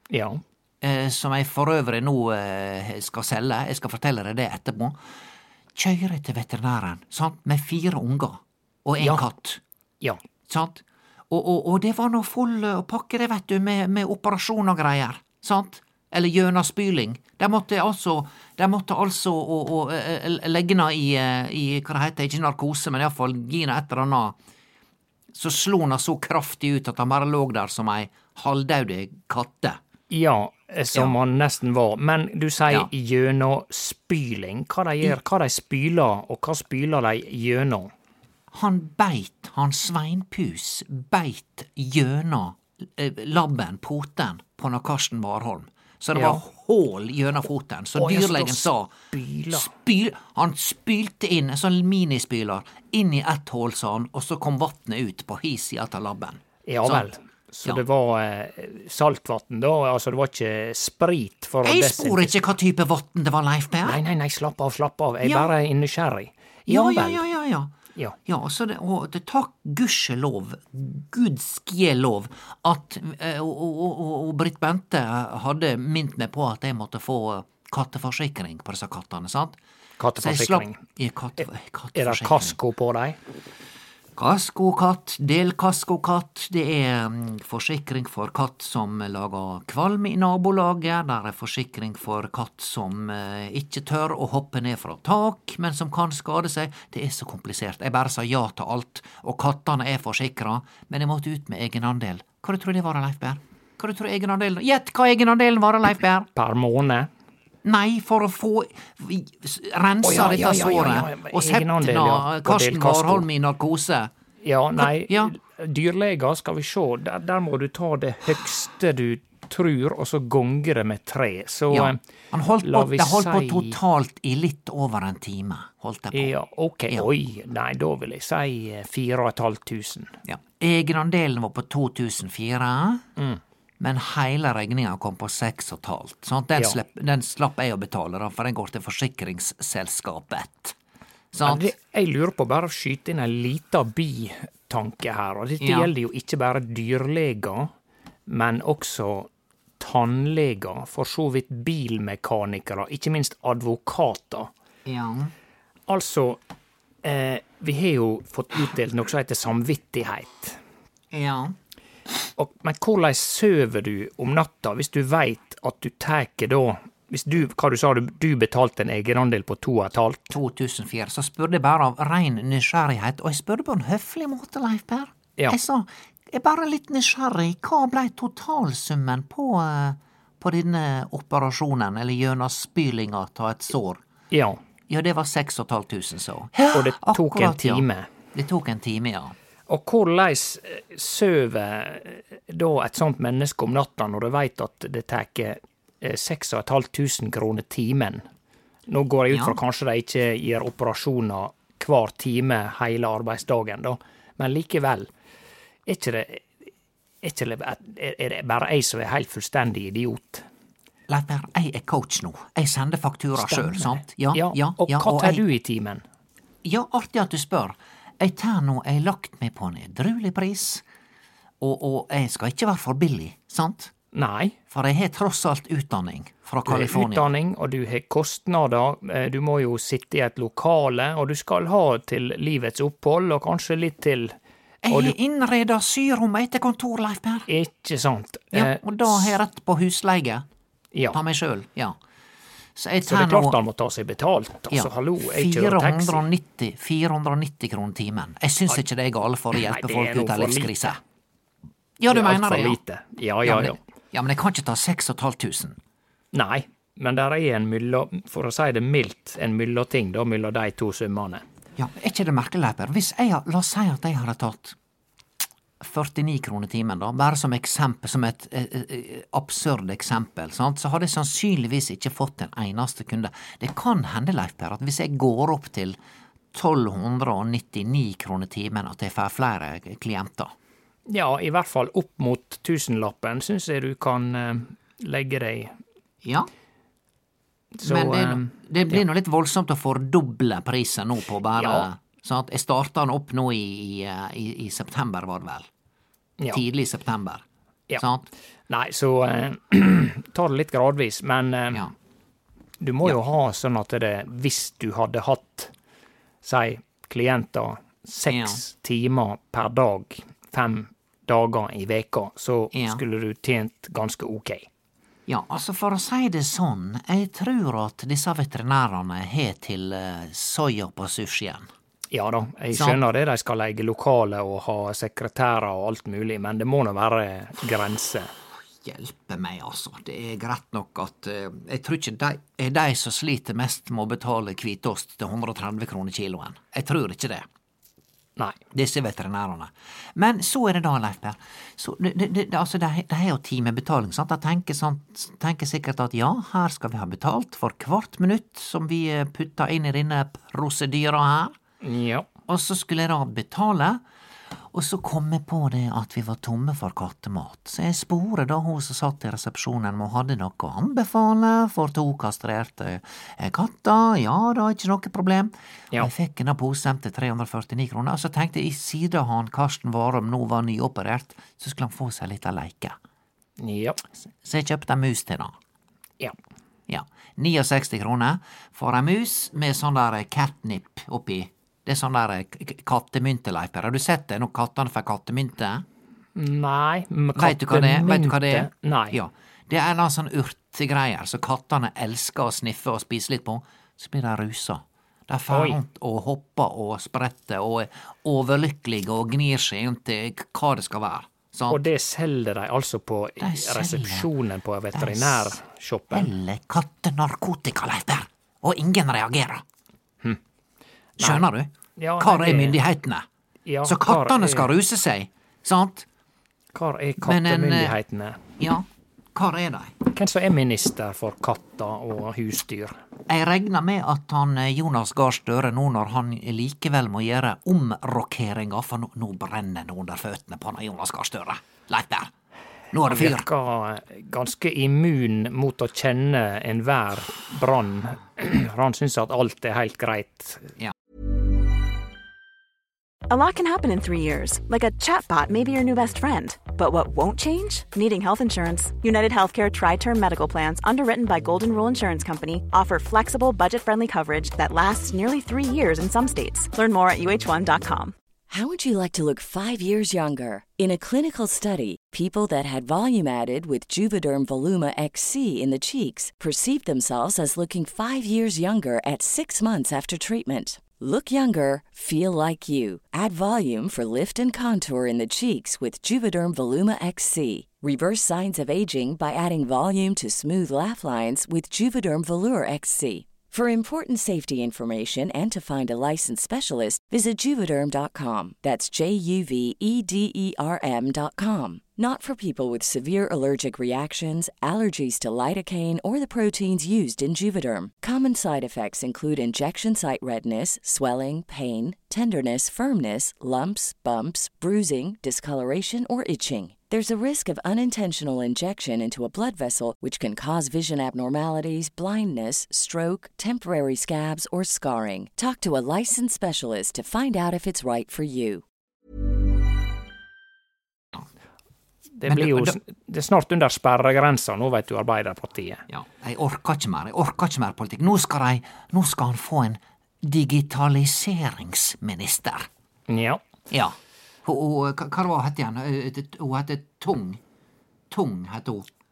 ja. eh, som jeg for øvrig nå eh, skal selge, jeg skal fortelle deg det etterpå, kjøre til veterinæren, sant, med fire unger og en Ja. katt, Ja. sant? Og, og, og det var nå full eh, pakke, det, vet du, med, med operasjon og greier, sant? Eller gjennomspyling. De måtte altså, de måtte altså å, å, eh, legge henne i, eh, i, hva det heter, ikke narkose, men iallfall gi henne et eller annet. Så slo henne så kraftig ut at han bare lå der som ei halvdaude katte. Ja, som som han nesten var. Men du sier Ja. gjennomspyling. Hva de gjør, hva de spyler, og hva spyler de gjennom? Han beit, han Sveinpus beit gjennom eh, labben, poten, på når Karsten Warholm. Så det Ja. var hull gjennom foten. Så dyrlegen sa spyl, Han spylte inn en sånn minispyler inn i ett hull, sa han, og så kom vannet ut på hi side av labben. Ja vel. Så Ja. det var eh, saltvann, da? Altså det var ikke sprit for å Jeg spor ikke hva type vann det var, Leif Per. Nei, nei, nei, slapp av, slapp av. Jeg Ja. bare er nysgjerrig. Ja, Ja ja, ja, ja, ja. Ja. Det, og det takk gudskjelov, gudskjelov, at eh, og, og, og, Britt Bente hadde minnet meg på at jeg måtte få katteforsikring på disse kattene, sant? Katteforsikring. slapp- Ja, katte, Er det kasko på dem? Kaskokatt, delkaskokatt, det er mm, forsikring for katt som lager kvalm i nabolaget, der er forsikring for katt som eh, ikke tør å hoppe ned fra tak, men som kan skade seg. Det er så komplisert. Jeg bare sa ja til alt, og kattene er forsikra, men jeg måtte ut med egenandel. Hva du tror det var, Leif Berr? Hva du tror egenandelen Gjett hva egenandelen var, Leif Berr! Per måned? Nei, for å få rensa oh, ja, dette såret, ja, og ja, Karsten. Warholm i narkose. Ja, nei, ja. dyrleger, skal vi sjå, der, der må du ta det høgste du trur, og så gonge det med tre. Så Ja. eh, Han holdt på, det holdt på totalt i litt over en time. Holdt det på. ja, ok, Ja. oi, nei, da vil jeg si eh, fire og et halvt tusen. Ja. Egenandelen var på 2004, Mm. Men hele regninga kom på seks og et halvt. Den, Ja. slepp, den slapp jeg å betale, for den går til forsikringsselskapet. Sant? det, jeg lurer på bare å skyte inn en liten bitanke her, og dette Ja. gjelder jo ikke bare dyrleger, men også tannleger, for så vidt bilmekanikere, ikke minst advokater. Ja. Altså, eh, vi har jo fått utdelt noe som heter samvittighet. ja. Og, men hvordan sover du om natta hvis du veit at du tar da Hvis du, hva du sa, du, du betalte en egenandel på to og et halvt? 2004, så spurte jeg bare av rein nysgjerrighet, og jeg spurte på en høflig måte, Leif Per. Ja. Jeg sa, jeg er bare litt nysgjerrig, hva blei totalsummen på, eh, på denne operasjonen, eller gjennom spylinga av et sår? Ja. Ja, det var 6500, så. Og det tok en time. ja. Det tok en time, ja. Og hvordan sover eh, da et sånt menneske om natta når du veit at det tar eh, 6500 kroner timen. Nå går jeg ut fra Ja. kanskje de ikke gir operasjoner hver time hele arbeidsdagen, da, men likevel. Er ikke det er, ikke det, er det bare jeg som er helt fullstendig idiot? Leif Per, jeg er coach nå. Jeg sender faktura sjøl, sant? Ja, ja, ja. og hva tar jeg- du i timen? Ja, artig at du spør. Jeg tar nå ei lagt meg på en edruelig pris, og, og jeg skal ikke være for billig, sant? Nei, For jeg har tross alt utdanning fra California. utdanning, og du har kostnader. Eh, Du må jo sitte i et lokale, og du skal ha til livets opphold, og kanskje litt til Jeg har du- innreda syrommet etter kontor, Leif Per. Ikke sant? Ja, Eh, og da har jeg rett på husleie. ja. Ta meg sjøl, ja. Så jeg Så det er klart han må ta seg betalt. Altså, ja, hallo, jeg kjører taxi. 490, 490 kroner timen. Jeg syns ikke det er gale for å hjelpe Nei, folk ut av livskrise. Ja, du Det er mener det, ja. lite. Ja, Ja, ja, men ja. men jeg kan ikke ta 6500. Nei, men der er en mellom, for å si det mildt, en mellomting da mellom de to summene. Ja, er ikke det merkelig, Leiper? Hvis jeg, la oss si at jeg hadde tatt 49 kroner timen, da, bare som eksempel, som et et, et absurd eksempel, sant? så hadde jeg sannsynligvis ikke fått en eneste kunde. Det kan hende, Leif Per, at hvis jeg går opp til 1299 kroner timen, at jeg får flere klienter. Ja, i hvert fall opp mot tusenlappen syns jeg du kan uh, legge deg. Ja, Så men det, eh, det blir nå litt voldsomt å fordoble prisen nå på bare Ja. Sant? Jeg starta den opp nå i, i, i, i september, var det vel. ja. Tidlig i september. Ja. Sant? Nei, så eh, ta det litt gradvis. Men eh, Ja. du må jo ha sånn at det Hvis du hadde hatt, si, klienter seks timer per dag, fem dager i veka, så skulle du tjent ganske ok. Ja, altså for å si det sånn, jeg tror at disse veterinærene har til uh, soya på sushien. Ja da, jeg skjønner det, de skal leie lokale og ha sekretærer og alt mulig, men det må nå være grenser. Hjelpe meg, altså. Det er greit nok at uh, Jeg tror ikke de er de som sliter mest med å betale hvitost til 130 kroner kiloen. Jeg tror ikke det. Nei. Disse veterinærene. Men så er det da, Leif Per. De, det, det, det, altså, de, de har jo timebetaling, sant. De tenker, sånn, tenker sikkert at ja, her skal vi ha betalt for hvert minutt som vi eh, putter inn i denne prosedyra her. Ja. Og så skulle jeg da betale, og så kom jeg på det at vi var tomme for kattemat. Så jeg sporer da hun som satt i resepsjonen om hun hadde noe å anbefale for to kastrerte eh, katter. Ja da, ikke noe problem. Ja. Jeg fikk en pose til 349 kroner, og så tenkte jeg siden han Karsten Warholm nå var nyoperert, så skulle han få seg litt av leike. Ja. Så jeg kjøpte en mus til han. Ja. Ja. 69 kroner for ei mus med sånn der catnip oppi. Det er sånn der k- k- kattemynte, Leif Per. Har du sett det når kattene får kattemynte? Nei, men Veit du hva det er? Nei. Ja. Det er en sånn urtegreier som kattene elsker å sniffe og spise litt på. Så blir de rusa. De er rundt og hopper og spretter og er overlykkelige og gnir seg inn til hva det skal være. Sant? Og det selger de altså på De selger- resepsjonen på veterinærshoppen? Eller kattenarkotika, Leif Og ingen reagerer. Skjønner du? Ja, Hvor er myndighetene? Ja, Så kattene er- skal ruse seg, sant? Hvor er en, eh, kattemyndighetene? Ja, hvor er de? Hvem som er minister for katter og husdyr? Jeg regner med at han eh, Jonas Gahr Støre nå når han likevel må gjøre omrokeringa, for nå, nå brenner det under føttene på han Jonas Gahr Støre. Leif der. nå er det fyr. Han Virker eh, ganske immun mot å kjenne enhver brann. Han syns at alt er helt greit. A lot can happen in three years, like a chatbot may be your new best friend. But what won't change? Needing health insurance. United Healthcare Tri Term Medical Plans, underwritten by Golden Rule Insurance Company, offer flexible, budget friendly coverage that lasts nearly three years in some states. Learn more at uh1.com. How would you like to look five years younger? In a clinical study, people that had volume added with Juvederm Voluma XC in the cheeks perceived themselves as looking five years younger at six months after treatment. Look younger, feel like you. Add volume for lift and contour in the cheeks with Juvederm Voluma XC. Reverse signs of aging by adding volume to smooth laugh lines with Juvederm Volure XC. For important safety information and to find a licensed specialist, visit juvederm.com. That's J U V E D E R M.com. Not for people with severe allergic reactions, allergies to lidocaine, or the proteins used in Juvederm. Common side effects include injection site redness, swelling, pain, tenderness, firmness, lumps, bumps, bruising, discoloration, or itching. There's a risk of unintentional injection into a blood vessel, which can cause vision abnormalities, blindness, stroke, temporary scabs, or scarring. Talk to a licensed specialist to find out if it's right for you. Det Men blir du- jo da- s- det er snart under sperregrensa nå, vet du, Arbeiderpartiet. Ja, jeg orker ikke mer. Jeg orker ikke mer politikk. Nå skal, de, nå skal han få en digitaliseringsminister. Ja. Ja. Hun, hun, hva var hun het igjen? Eh, Hun heter Tung. Tung heter hun.